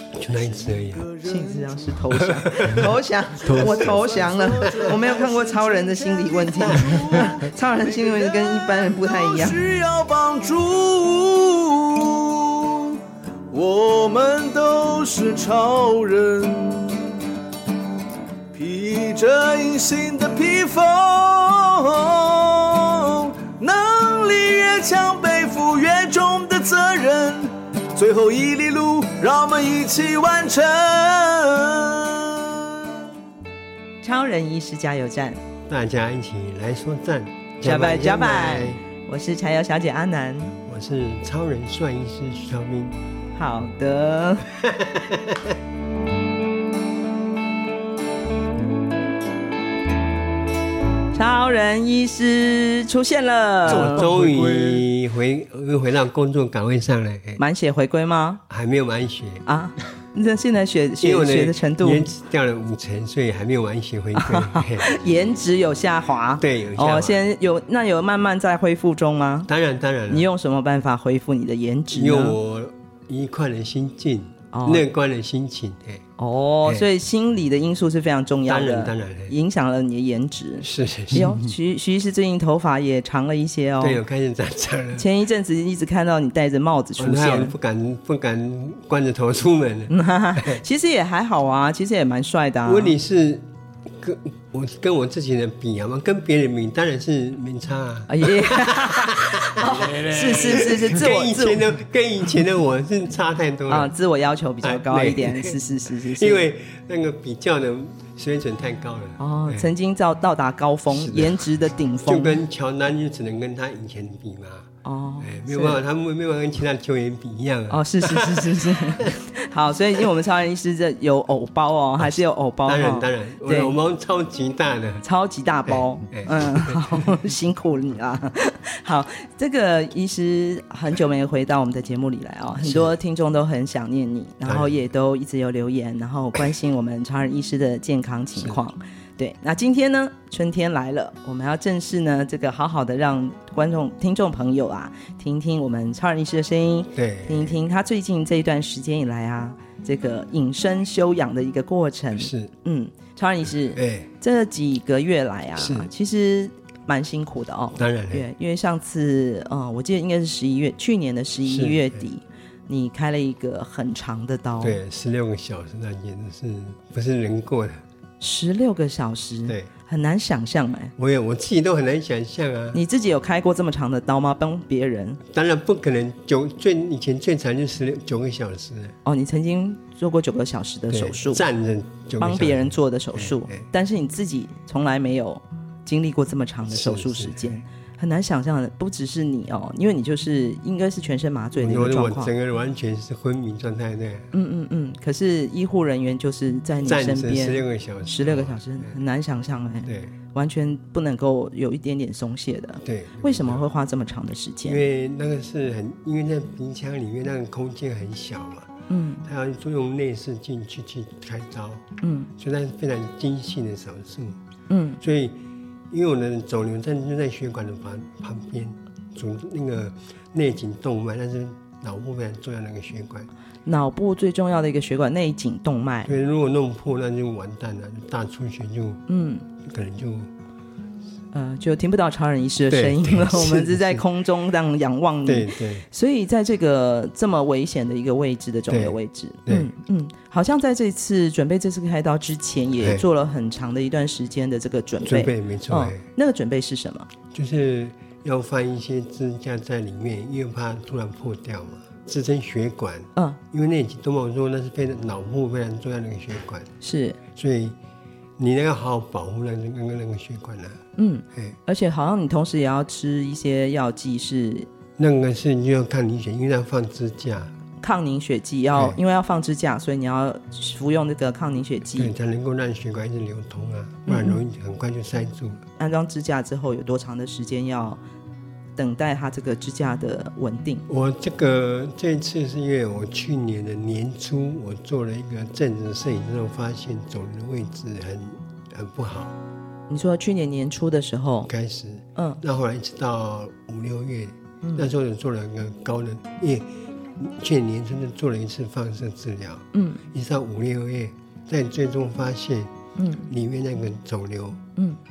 就那一次而已、啊。心理咨商是投降，投降，我投降了。我没有看过超人的心理 问题，超人心理问题跟一般人不太一样。需要帮助，我们都是超人，披着隐形的披风，能力越强，背负越重的责任。最后一里路，让我们一起完成。超人医师加油站，大家一起来说赞，加百加百！我是柴油小姐阿南，我是超人帅医师徐超明。好的。超人医师出现我了，终于回又回到工作岗位上了，哎满血回归吗？还没有完血，啊，那现在血因为血我血的程度，颜值掉了五成，所以还没有完 血回归。嘿颜值有下滑，对有下滑哦，现在有那有慢慢在恢复中吗？当然，当然了，你用什么办法恢复你的颜值用呢？我愉快的心境哦，乐观的心情，哎，哦，哎所以心理的因素是非常重要的，当然当然哎影响了你的颜值。是是哎是，呦，徐徐医师最近头发也长了一些哦。对，我开始长长了。前一阵子一直看到你戴着帽子出我还好现，不敢不敢光着头出门了。其实也还好啊，其实也蛮帅的啊。哎问题是跟我跟我自己的比啊，我跟别人比当然是没差啊。啊 也，是是是是，自我跟以自前我的跟以前的我是差太多了，啊，自我要求比较高一哎点，对是是是是是，因为那个比较的水准太高了。哦哎，曾经到到达高峰，颜值的顶就峰，跟乔丹就只能跟他以前比嘛，哦哎，没有办法，他们没有办法跟其他球员比一样啊。哦，是是是是 是，好，所以因为我们超人医师这有偶包哦，还是有偶包，啊当哦然当然，我对的我们超级大的，超级大包哎哎，嗯， 好辛苦你啦。 好，这个医师很久没回到我们的节目里来哦，很多听众都很想念你，然后当然也都一直有留言，然后关心我们超人医师的健康情况。对，那今天呢，春天来了，我们要正式呢，这个好好的让观众、听众朋友啊，听一听我们超人医师的声音，对，听一听他最近这一段时间以来啊，这个隐身修养的一个过程。是，嗯，超人医师，哎，这几个月来啊是，其实蛮辛苦的哦。当然了，对，因为上次，呃，我记得应该是十一月，去年的十一是月对底，你开了一个很长的刀，，对，十六个小时那简直是不是人过的，十六个小时，对，很难想象哎。我也我自己都很难想象啊。你自己有开过这么长的刀吗？帮别人？当然不可能九最以前最长就十六九个小时，哦，你曾经做过九个小时的对手术，站着九个小帮时别人做的手术对对，但是你自己从来没有经历过这么长的手术时是是间，很难想象的。不只是你哦，因为你就是应该是全身麻醉的一我个状我况。整个人完全是昏迷状态那嗯嗯嗯，可是医护人员就是在你站身着十边六个小时，嗯十六个小时，很难想象哎、对完全不能够有一点点松懈的。对。为什么会花这么长的时因间？为那个是很，因为那鼻腔里面那个空间很小嘛，嗯它要用内视镜去去开刀，嗯所以它是非常精细的手术。嗯，所以，因为我的肿瘤在就在血管的旁旁边，主那个内颈动脉，那是脑部非常重要的一个血管。脑部最重要的一个血管内颈动脉。所以如果弄破，那就完蛋了，就大出血就嗯可能就呃，就听不到超人医师的声音对 对了。我们是是在是空中这样仰望对你，对所以在这个这么危险的一个位置的肿瘤对位置，对嗯嗯，好像在这次准备这次开刀之前，也对做了很长的一段时间的这个准准备。备没错、哎哦那个准备是什么？就是要放一些支架在里面，因为怕突然破掉嘛，支撑血管。嗯，因为内颈动脉我说那是非常脑部非常重要的一个血管，是，所以你那个好好保护那个那个那个血管呢、嗯，哎，而且好像你同时也要吃一些药剂，是那个是你就要看你选，因为要放支架，抗凝血剂要，对因为要放支架，所以你要服用那个抗凝血对，剂。才能够让血管一直流通啊，不然容易很快就塞住了。安装支架之后有多长的时间要等待它这个支架的稳定？我这个这一次是因为我去年的年初，我做了一个正子摄影之后，发现肿瘤位置很很不好，你说去年年初的时候，开始，嗯，那后来一直到五六月，那时候有做了一个高能，因为去年真的做了一次放射治疗，嗯，一直到五六月，但最终发现，嗯，里面那个肿瘤，嗯，